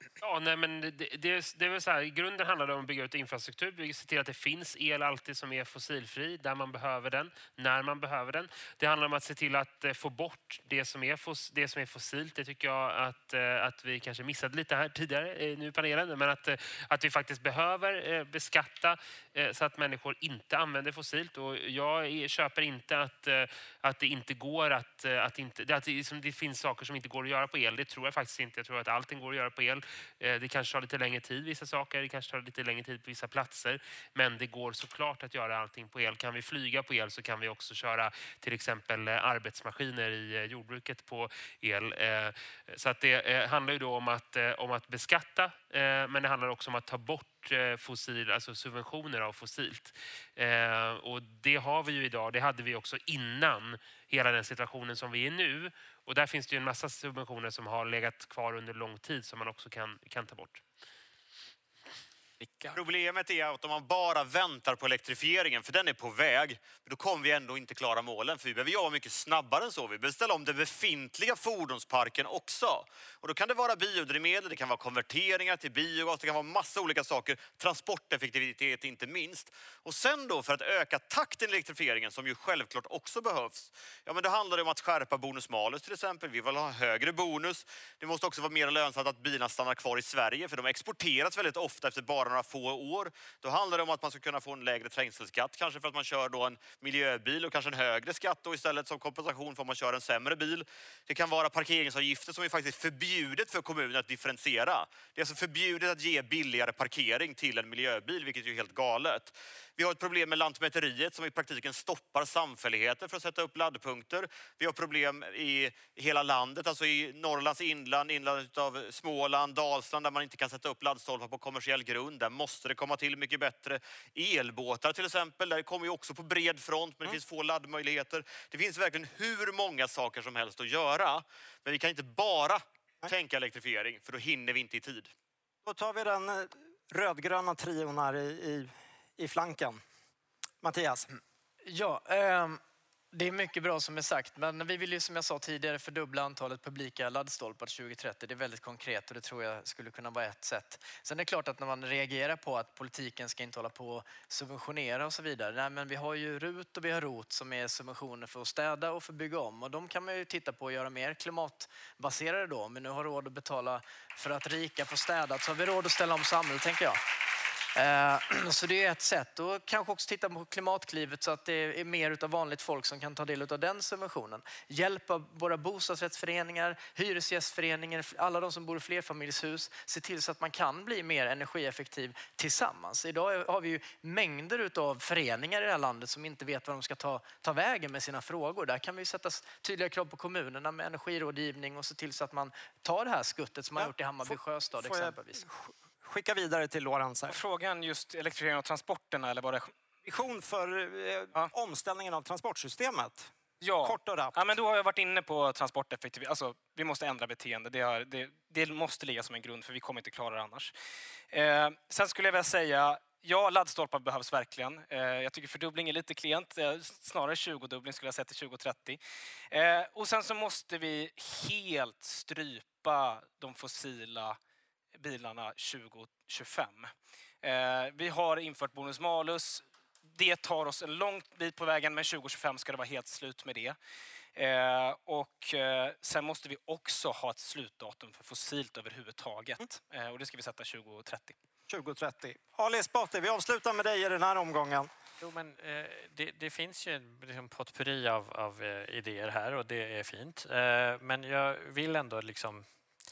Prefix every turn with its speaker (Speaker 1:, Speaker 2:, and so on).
Speaker 1: Ja, nej, men det, det, det, är, väl så här, I grunden handlar det om att bygga ut infrastruktur. Vi ser till att det finns el alltid som är fossilfri där man behöver den, när man behöver den. Det handlar om att se till att eh, få bort det som är, fos, det som är fossilt. Det tycker jag att, eh, att vi kanske missade lite här tidigare eh, nu i panelen. Men att, att vi faktiskt behöver beskatta så att människor inte använder fossilt. Och jag köper inte att, att det inte går att... att, inte, att det, liksom, det finns saker som inte går att göra på el. Det tror jag faktiskt inte. Jag tror att allting går att göra på el. Eh, det kanske tar lite längre tid vissa saker, det kanske tar lite längre tid på vissa platser. Men det går såklart att göra allting på el. Kan vi flyga på el så kan vi också köra till exempel eh, arbetsmaskiner i eh, jordbruket på el. Så att det handlar ju då om att, om att beskatta, men det handlar också om att ta bort fossil, alltså subventioner av fossilt. Eh, Och det har vi ju idag, det hade vi också innan hela den situationen som vi är nu. Och där finns det ju en massa subventioner som har legat kvar under lång tid som man också kan, kan ta bort.
Speaker 2: Problemet är att om man bara väntar på elektrifieringen, för den är på väg, då kommer vi ändå inte klara målen. För vi behöver jobba mycket snabbare än så. Vi behöver ställa om den befintliga fordonsparken också. Och då kan det vara biodrivmedel, det kan vara konverteringar till biogas, det kan vara massa olika saker. Transporteffektivitet inte minst. Och sen då för att öka takten i elektrifieringen, som ju självklart också behövs, ja men då handlar det om att skärpa bonus-malus till exempel. Vi vill ha högre bonus. Det måste också vara mer lönsamt att bilarna stannar kvar i Sverige, för de exporteras väldigt ofta efter bara några få år. Då handlar det om att man ska kunna få en lägre trängselskatt, kanske för att man kör då en miljöbil och kanske en högre skatt då istället som kompensation för om man kör en sämre bil. Det kan vara parkeringsavgifter som är faktiskt förbjudet för kommunen att differentiera. Det är alltså förbjudet att ge billigare parkering till en miljöbil, vilket är ju helt galet. Vi har ett problem med Lantmäteriet som i praktiken stoppar samfälligheter för att sätta upp laddpunkter. Vi har problem i hela landet, alltså i Norrlands inland, inlandet av Småland, Dalsland där man inte kan sätta upp laddstolpar på kommersiell grund. Där måste det komma till mycket bättre. Elbåtar till exempel, där kommer ju också på bred front men det finns få laddmöjligheter. Det finns verkligen hur många saker som helst att göra. Men vi kan inte bara tänka elektrifiering för då hinner vi inte i tid.
Speaker 3: Då tar vi den eh, rödgröna trion här i, i, i flanken. Mattias? Mm.
Speaker 4: Ja, ehm, det är mycket bra som är sagt, men vi vill ju som jag sa tidigare fördubbla antalet publika laddstolpar till 2030. Det är väldigt konkret och det tror jag skulle kunna vara ett sätt. Sen är det klart att när man reagerar på att politiken ska inte hålla på och subventionera och så vidare. Nej, men vi har ju RUT och vi har ROT som är subventioner för att städa och för att bygga om och de kan man ju titta på och göra mer klimatbaserade då. Om vi nu har råd att betala för att rika får städat så har vi råd att ställa om samhället tänker jag. Eh, Så det är ett sätt. Och kanske också titta på Klimatklivet så att det är mer av vanligt folk som kan ta del av den subventionen. Hjälpa våra bostadsrättsföreningar, hyresgästföreningar, alla de som bor i flerfamiljshus. Se till så att man kan bli mer energieffektiv tillsammans. Idag har vi ju mängder av föreningar i det här landet som inte vet vad de ska ta, ta vägen med sina frågor. Där kan vi sätta tydliga krav på kommunerna med energirådgivning och se till så att man tar det här skuttet som man
Speaker 3: Ja,
Speaker 4: gjort i Hammarby
Speaker 3: får-
Speaker 4: sjöstad
Speaker 3: får jag
Speaker 4: exempelvis.
Speaker 3: Skicka vidare till Lorentz.
Speaker 5: Frågan just elektrifiering av transporterna eller vad det
Speaker 3: Vision för eh,
Speaker 5: Ja.
Speaker 3: omställningen av transportsystemet.
Speaker 5: Ja.
Speaker 3: Kort och rappt.
Speaker 5: Ja, men då har jag varit inne på transporteffektivitet. Alltså, vi måste ändra beteende. Det, har, det, det måste ligga som en grund för vi kommer inte klara det annars. Eh, sen skulle jag vilja säga, ja, laddstolpar behövs verkligen. Eh, jag tycker fördubbling är lite klent. Eh, snarare 20-dubbling skulle jag säga till 2030. Eh, och sen så måste vi helt strypa de fossila bilarna 2025. Eh, vi har infört bonus malus. Det tar oss en lång bit på vägen, men 2025 ska det vara helt slut med det. Eh, och eh, sen måste vi också ha ett slutdatum för fossilt överhuvudtaget. Eh, och det ska vi sätta 2030.
Speaker 3: 2030. Ali Esbati, vi avslutar med dig i den här omgången.
Speaker 6: Jo, men, eh, det, det finns ju en liksom, potpurri av, av eh, idéer här och det är fint. Eh, men jag vill ändå liksom